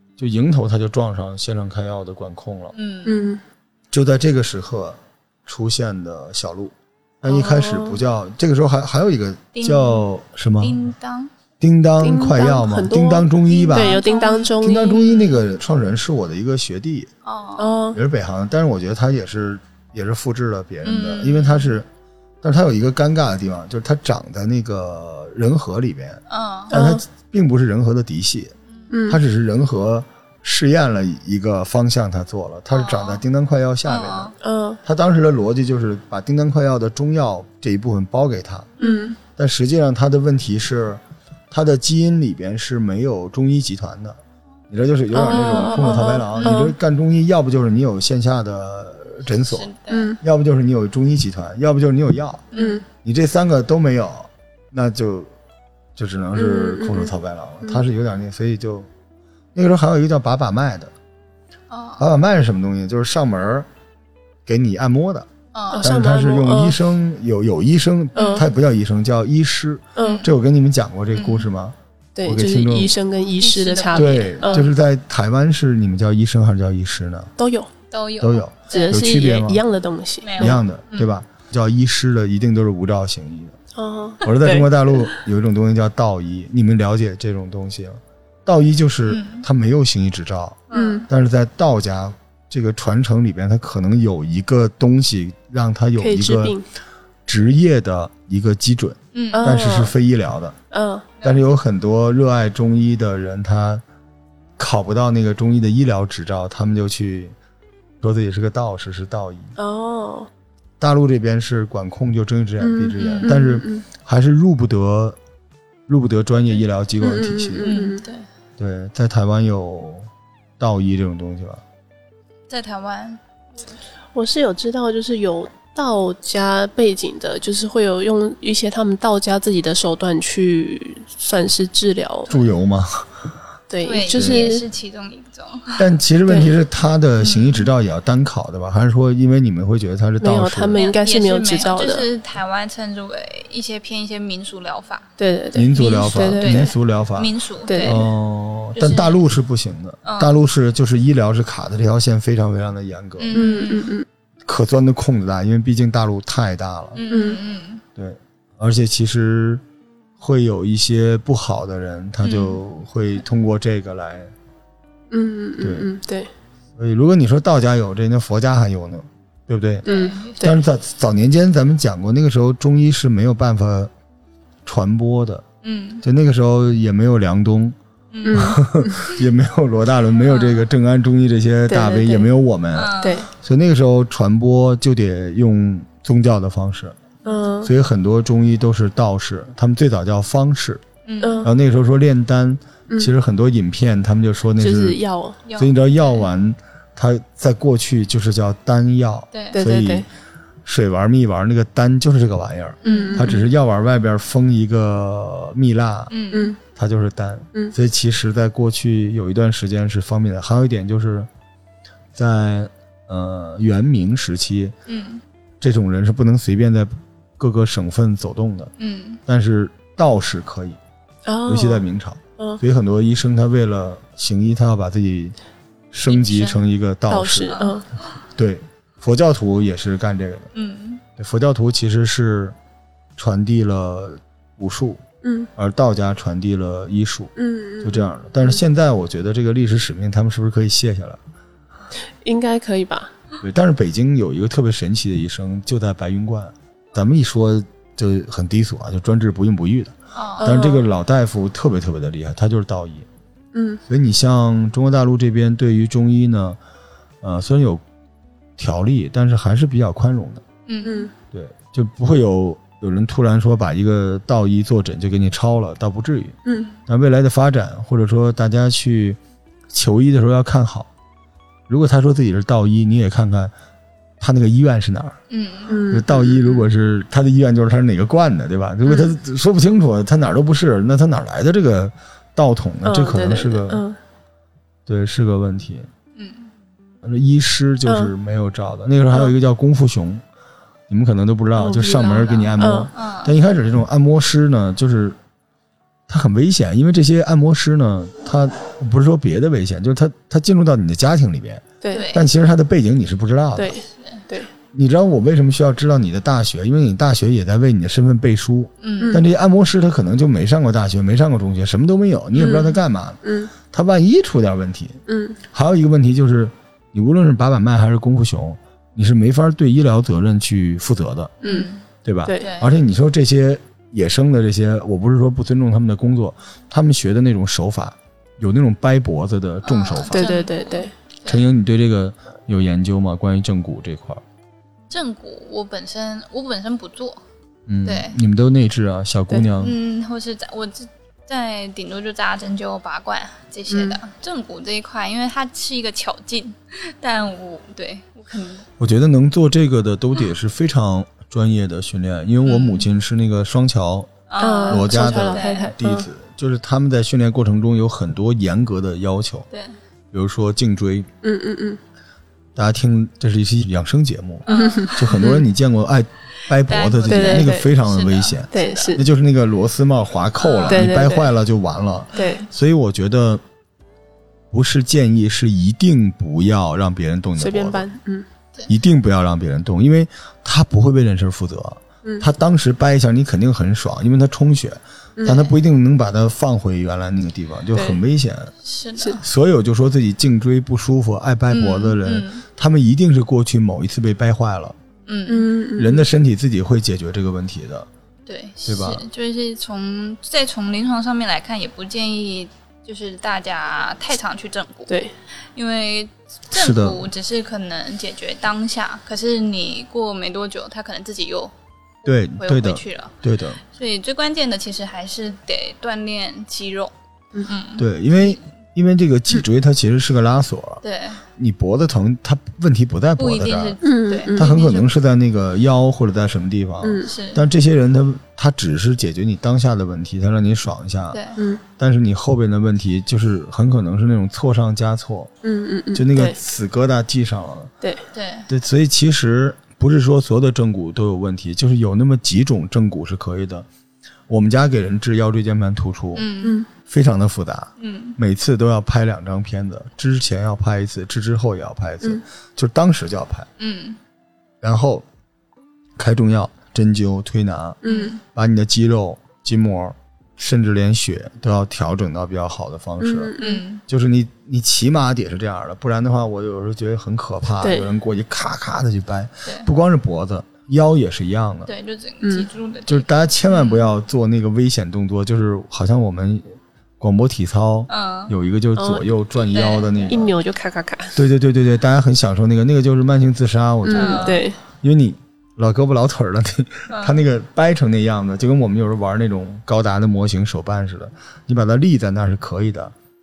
就迎头他就撞上线上开药的管控了。嗯嗯就在这个时刻出现的小鹿。它一开始不叫，这个时候还还有一个叮叫什么叮当叮当叮当快药嘛，很多叮当中医吧。对有叮当中叮医当中医那个创始人是我的一个学弟，哦哦也是北航，但是我觉得他也是也是复制了别人的，嗯因为他是，但是他有一个尴尬的地方，就是他长在那个仁和里边，嗯但他并不是仁和的嫡系，哦嗯他只是人和试验了一个方向，他做了，他是长在哦丁当快药下面的嗯。嗯他当时的逻辑就是把丁当快药的中药这一部分包给他，嗯但实际上他的问题是，他的基因里边是没有中医集团的。你这就是有点那嗯嗯种嗯空手套白狼。嗯嗯你这干中医，要不就是你有线下的诊所是，的，嗯要不就是你有中医集团，要不就是你有药。嗯你这三个都没有，那就就只能是空手套白狼了。嗯嗯嗯他是有点那，所以就那个时候还有一个叫把把脉的，哦把把脉是什么东西？就是上门儿给你按摩的，哦哦但是他是上门按摩用嗯医生有有医生，嗯他也不叫医生，叫医师。嗯，这我跟你们讲过这个故事吗？对，我就给是听众医生跟医师的差别对，嗯就是在台湾是你们叫医生还是叫医师呢？都有，哎都有都有指的是有区一别吗一样的东西。没一有样的，嗯对吧？叫医师的一定都是无照行医的。哦，我说在中国大陆有一种东西叫道医，你们了解这种东西吗？道医就是嗯他没有行医执照，嗯但是在道家这个传承里边，他可能有一个东西让他有可以一治个病，职业的一个基准，嗯嗯但是是非医疗的。嗯但是有很多热爱中医的人，他考不到那个中医的医疗执照，他们就去说自己是个道士，是道医。哦，大陆这边是管控就睁一只眼闭一只眼，嗯嗯嗯但是嗯还是入不得入不得专业医疗机构的体系。嗯嗯对，对，在台湾有道医这种东西吧？嗯在台湾我是有知道，就是有道家背景的，就是会有用一些他们道家自己的手段去算是治疗，祝由嘛。对，对就也是是其中一种，但其实问题是，他的行医执照也要单考的吧？还是说，因为你们会觉得他是没道有士？他们应该是没有有执照就的，是台湾称之为一些偏一些民俗疗法，对对对，民族疗法，对对对民俗疗法。民俗对对，哦，就是但大陆是不行的，嗯大陆是就是医疗是卡的这条线非常非常的严格，嗯嗯嗯可钻的空子大，因为毕竟大陆太大了，嗯嗯对，而且其实会有一些不好的人，他就嗯会通过这个来，嗯对嗯对，所以如果你说道家有这，那佛家还有呢，对不对？嗯嗯，对但是在早年间咱们讲过，那个时候中医是没有办法传播的，嗯就那个时候也没有梁冬，嗯也没有罗大伦，没有这个正安中医这些大 V，对对对也没有我们，啊 嗯对，所以那个时候传播就得用宗教的方式，嗯所以很多中医都是道士，他们最早叫方士，嗯然嗯，后那个时候说炼丹，嗯其实很多影片他们就说那就是是，药，有所以你知道药丸，它在过去就是叫丹药，对对所对以对，水丸蜜丸那个丹就是这个玩意儿，嗯它只是药丸外边封一个蜜蜡，嗯嗯嗯它就是丹。嗯所以其实在过去有一段时间是方便的。还有一点就是在呃元明时期，嗯这种人是不能随便在各个省份走动的，嗯但是道士可以，哦尤其在明朝。嗯所以很多医生他为了行医，他要把自己升级隐身成一个道道士。士，嗯对，佛教徒也是干这个的。嗯对佛教徒其实是传递了武术，嗯而道家传递了医术。嗯，就这样的。但是现在我觉得这个历史使命，他们是不是可以卸下来？应该可以吧？对，但是北京有一个特别神奇的医生，就在白云观。咱们一说就很低俗啊，就专治不孕不育的。哦但是这个老大夫特别特别的厉害，他就是道医。嗯所以你像中国大陆这边对于中医呢，呃，虽然有条例，但是还是比较宽容的。嗯嗯对，就不会有有人突然说把一个道医坐诊就给你抄了，倒不至于。嗯那未来的发展，或者说大家去求医的时候要看好。如果他说自己是道医，你也看看他那个医院是哪儿。嗯就嗯，道医如果是他的医院，就是他是哪个观的，对吧？如果他嗯说不清楚，他哪儿都不是，那他哪儿来的这个道统呢？嗯这可能是对对对个嗯对是个问题。嗯医师就是没有照的。那个时候还有一个叫功夫熊，你们可能都不知道，嗯就上门给你按摩。嗯嗯但一开始这种按摩师呢，就是他很危险，因为这些按摩师呢，他不是说别的危险，就是他他进入到你的家庭里边，对对但其实他的背景你是不知道的。对你知道我为什么需要知道你的大学？因为你大学也在为你的身份背书。嗯但这些按摩师他可能就没上过大学，没上过中学，什么都没有，你也不知道他干嘛。嗯他万一出点问题，嗯还有一个问题就是，你无论是把把脉还是功夫熊，你是没法对医疗责任去负责的，嗯，对吧？对对而且你说这些野生的这些，我不是说不尊重他们的工作，他们学的那种手法，有那种掰脖子的重手法。对对对啊对，陈莹，你对这个有研究吗？关于正骨这块儿？正骨我本身我本身不做，嗯，对你们都内置啊，小姑对娘，嗯，或是在我这在顶多就扎针灸、拔罐这些的。嗯正骨这一块，因为它是一个巧劲， 但我对我可能我觉得能做这个的都得是非常专业的训练，因为我母亲是那个双桥啊罗嗯，家家的老太太，弟子，就是他们在训练过程中有很多严格的要求，对，比如说颈椎。嗯嗯嗯，大家听，这是一期养生节 目， 嗯，就很多人你见过爱掰脖子的，对对那个对非常的是的危险，对是那，就是那个螺丝帽划扣了，对你对掰对坏了就完了。对所以我觉得不是建议，是一定不要让别人动你的随便脖子，搬，嗯一定不要让别人动，因为他不会为这事儿负责。嗯他当时掰一下，你肯定很爽，因为他充血，嗯但他不一定能把它放回原来那个地方，就很危险。是的，是所有就说自己颈椎不舒服、爱掰脖子的人，嗯他们一定是过去某一次被掰坏了。嗯嗯，嗯嗯人的身体自己会解决这个问题的。对，对吧是就是从再从临床上面来看，也不建议就是大家太常去正骨，对因为是正的骨只是可能解决当下，可是你过没多久，他可能自己又对回对回的，去了。对的，所以最关键的其实还是得锻炼肌肉。嗯嗯，对，因为因为这个脊椎它其实是个拉锁，对，你脖子疼，它问题不在不脖一子这定儿是，嗯对它嗯很可能是在那个腰或者在什么地方。嗯是，但这些人他他只是解决你当下的问题，他让你爽一下，对，嗯但是你后边的问题就是很可能是那种错上加错，嗯嗯嗯，就那个对死疙瘩系上了。对，对，所以其实不是说所有的正骨都有问题，就是有那么几种正骨是可以的。我们家给人治腰椎间盘突出，嗯嗯非常的复杂，嗯每次都要拍两张片子，之前要拍一次，之之后也要拍一次，嗯就是当时就要拍，嗯然后开中药、针灸、推拿，嗯把你的肌肉、筋膜，甚至连血都要调整到比较好的方式。嗯嗯嗯就是你，你起码得是这样的，不然的话，我有时候觉得很可怕。对有人过去咔咔的去掰，对不光是脖子，腰也是一样的。对，就整嗯个脊柱的地方，就是大家千万不要做那个危险动作，就是好像我们广播体操，嗯有一个就是左右转腰的那一个，扭就咔咔咔，对对对对对，大家很享受那个，那个就是慢性自杀，我觉得，嗯对因为你老胳膊老腿儿 的，那嗯他那个掰成那样子，就跟我们有时候玩那种高达的模型手办似的，你把它立在那儿是可以的，